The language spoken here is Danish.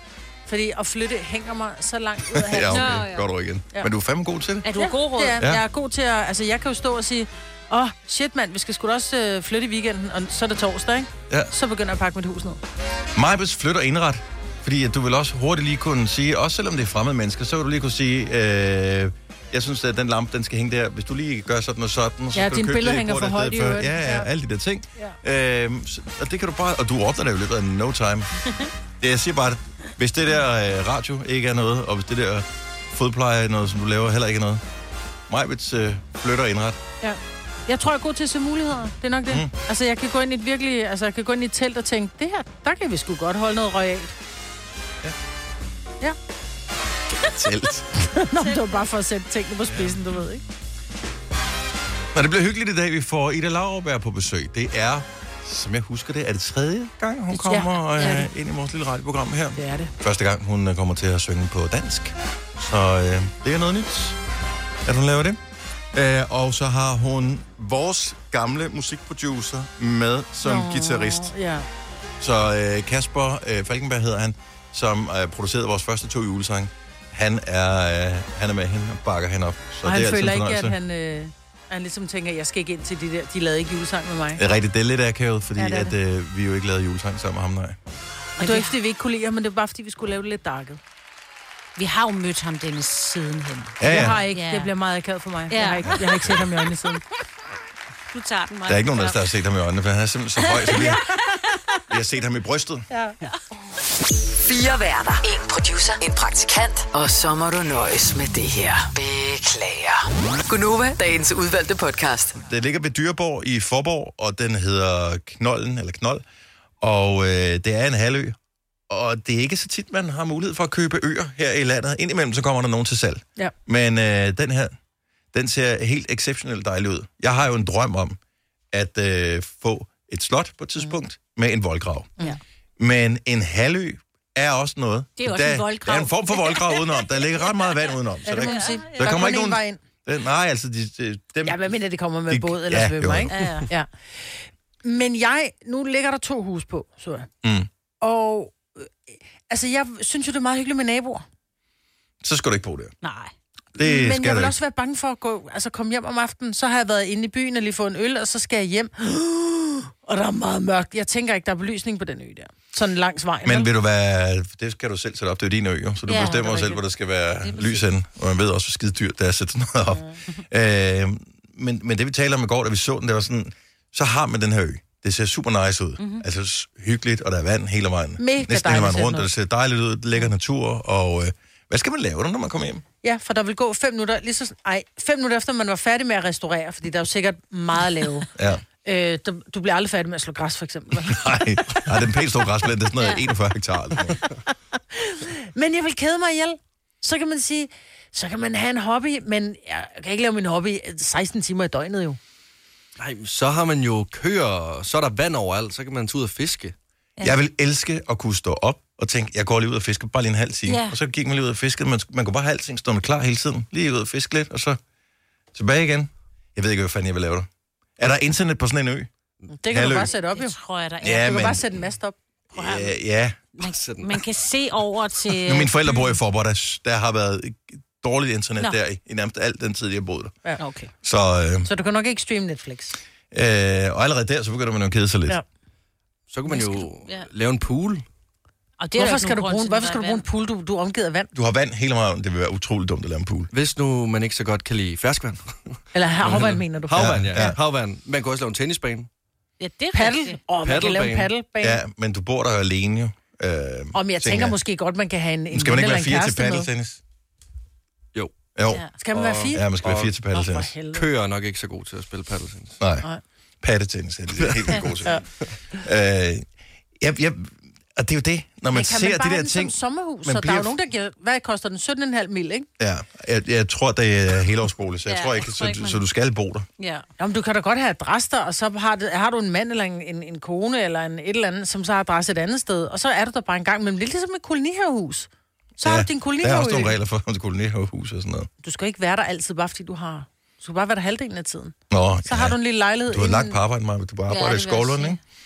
Fordi at flytte hænger mig så langt ud af Ja, okay. Nå, ja. Godt du igen. Ja. Men du er fandme god til det. Er du ja, god råd? Det er, Ja. Jeg er god til at... Altså, jeg kan jo stå og sige, åh, oh, shit mand, vi skal sgu da også øh, flytte i weekenden, og så er det torsdag, ikke? Ja. Så begynder jeg at pakke mit hus ned. Majbets flytter indret. Fordi at du vil også hurtigt lige kunne sige, også selvom det er fremmede mennesker, så vil du lige kunne sige, øh, Jeg synes, at den lampe, den skal hænge der. Hvis du lige gør sådan og sådan, så Ja, skal du købe det hænger for højt i øvrigt. Ja, ja, Ja. alle de der ting. Ja. Øhm, så- og det kan du bare... Og du ordner det jo i løbet af no time. det, jeg siger bare, at hvis det der øh, radio ikke er noget, og hvis det der fodpleje er noget, som du laver, heller ikke er noget. Majbets øh, flytter indret. Ja. Jeg tror, jeg er god til at se muligheder. Det er nok det. Mm. Altså, jeg kan gå ind i et virkelig... Altså, jeg kan gå ind i et telt og tænke, det her, der kan vi sgu godt holde noget royalt. Telt. Nå, det var bare for at sætte tingene på spidsen, du ved, ikke? Nå, det bliver hyggeligt i dag. Vi får Ida Lauerberg på besøg. Det er, som jeg husker det, er det tredje gang, hun Ja, kommer det er øh, ind i vores lille radioprogram her. Det er det. Første gang, hun øh, kommer til at synge på dansk. Så øh, det er noget nyt, at hun laver det. Øh, og så har hun vores gamle musikproducer med som Nå, guitarist. Ja. Så øh, Kasper øh, Falkenberg hedder han, som øh, producerede vores første to julesange. Han er, øh, han er med hende og bakker hende op. Så Og han det er føler ikke, at han, øh, han ligesom tænker, jeg skal ikke ind til de der... De lavede ikke julesang med mig. Det er rigtigt, det er lidt akavet, fordi Ja, ja, det at, øh, vi jo ikke lavede julesang sammen med ham, nej. Og det var ikke, fordi vi ikke kunne lide ham, men det var bare, fordi vi skulle lave det lidt darket. Vi har jo mødt ham, Dennis, sidenhen. Ja, Jeg ja. har ikke, Ja. det bliver meget akavet for mig. Ja. Jeg, har ikke, jeg har ikke set ham i øjnene siden. Du tager den, mig. Der er ikke nogen der har set ham i øjnene, for han er simpelthen så høj, så vi har, vi har set ham i brystet. Fire værter. En producer. En praktikant. Og så må du nøjes med det her. Beklager. Gunova, dagens udvalgte podcast. Det ligger ved Dyreborg i Forborg, og den hedder Knollen, eller Knold. Og øh, det er en halvø. Og det er ikke så tit, man har mulighed for at købe øer her i landet. Indimellem så kommer der nogen til salg. Ja. Men øh, den her, den ser helt exceptionelt dejlig ud. Jeg har jo en drøm om at øh, få et slot på et tidspunkt mm. med en voldgrav. Ja. Men en halvø er også noget. Det er også der, en voldgrav. Der er en form for voldgrav udenom. Der ligger ret meget vand udenom. Ja, det må man sige. der, der kommer ikke nogen... én vej ind. Den, nej, altså, de, de, dem, Ja, hvad mener det kommer med De- båd eller ja, svømmer, jo, ikke? Ja, ja. ja. Men jeg, nu ligger der to hus på, så jeg. Mm. Og øh, altså, jeg synes jo, det er meget hyggeligt med naboer. så skal du ikke bo der. Nej. Det Men skal jeg vil ikke. også være bange for at gå, altså komme hjem om aftenen, så har jeg været inde i byen og lige fået en øl, og så skal jeg hjem. Og der er meget mørkt. Jeg tænker ikke, der er belysning på den ø der. Sådan langs vejen. Men vil du være... Det skal du selv sætte op. Det er jo dine øer, så du Ja, ja, bestemmer er jo selv, hvor der skal være lys henne. Og man ved også, hvor skide dyrt det er at sætte sådan noget op. Øh, men, men det vi taler om i går, da vi så den, det var sådan... Så har man den her ø. Det ser super nice ud. Mm-hmm. Altså hyggeligt, og der er vand hele vejen. Mega Næsten hele vejen rundt, og det ser dejligt ud. Det lækker natur, og... Øh, hvad skal man lave der, når man kommer hjem? Ja, for der vil gå fem minutter, lige så, ej, fem minutter efter, man var færdig med at restaurere, fordi der er jo sikkert meget at lave. Ja. Øh, du, du bliver aldrig færdig med at slå græs, for eksempel. Nej, nej, den pænt store græsplæne, det er sådan noget 41 hektar. eller noget. Men jeg vil kede mig ihjel. Så kan man sige, så kan man have en hobby, men jeg kan ikke lave min hobby 16 timer i døgnet jo. Nej, så har man jo køer, så er der vand overalt, så kan man tage ud og fiske. Jeg vil elske at kunne stå op og tænke, jeg går lige ud og fisker bare lige en halv time. Ja. Og så gik man lige ud og fiskede. Man, man kunne bare have alting stående klar hele tiden. Lige ud og fiske lidt, og så tilbage igen. Jeg ved ikke, hvad fanden jeg vil lave der. Er der internet på sådan en ø? Det kan Halvø. du bare sætte op jo. Det tror jeg, der er. Ja, Du kan men... bare sætte en mast op. Ja, ja. Man, man kan se over til... Nu, mine forældre bor i Forborg, der, der har været dårligt internet Nå. der i, i nærmest al den tid, jeg har boet der. Ja. Okay. Så, øh, Så du kan nok ikke streame Netflix. øh, og allerede der, så begynder man jo at kede sig lidt. Ja. Så kan man jo du- ja. lave en pool. Og det er Hvorfor skal, du bruge, hvorfor skal du bruge en pool, du, du er omgivet af vand? Du har vand hele vejen. Det vil være utroligt dumt at lave en pool. Hvis nu man ikke så godt kan lide ferskvand. Eller havvand, mener du? Havvand, ja. Ja, ja. ja. Havvand. Man kan også lave en tennisbane. Ja, det er Paddle? rigtigt. Åh, oh, man kan lave en Paddlebane. Ja, men du bor der jo alene jo. Øh, Om jeg tænker måske godt, man kan have en, en Skal man ikke være fire til paddeltennis? Jo. Jo. Ja. Skal man være fire? Ja, man skal være fire til paddeltennis. helvede. Køer er nok ikke så god til at spille paddeltennis. Nej. Nej. Pattetennis er det helt god til. øh, jeg, jeg, og det er jo det, når man ser man de der ting. som sommerhus? Så der er bliver- jo nogen, der giver... Hvad koster den? 17,5 mil, ikke? Ja, jeg, jeg tror, det er helårsbolig, så jeg Ja, tror jeg ikke, tror ikke, så, man- så du skal bo der. Ja. Jamen, du kan da godt have adresse der, og så har, det, har du en mand eller en, en, en kone eller en, et eller andet, som så har adresse et andet sted, og så er du der bare en gang, men det er ligesom et kolonihavehus. Så har du din der er også nogle regler for, kolonihavehus og sådan noget. Du skal ikke være der altid, bare fordi du har... Du skal bare være der halvdelen af tiden. Nå, Så har du en lille lejlighed. Du har lagt inden- på arbejde, Maja. Du bare Ja, arbejder i det vil jeg Skovlund, sige. ikke?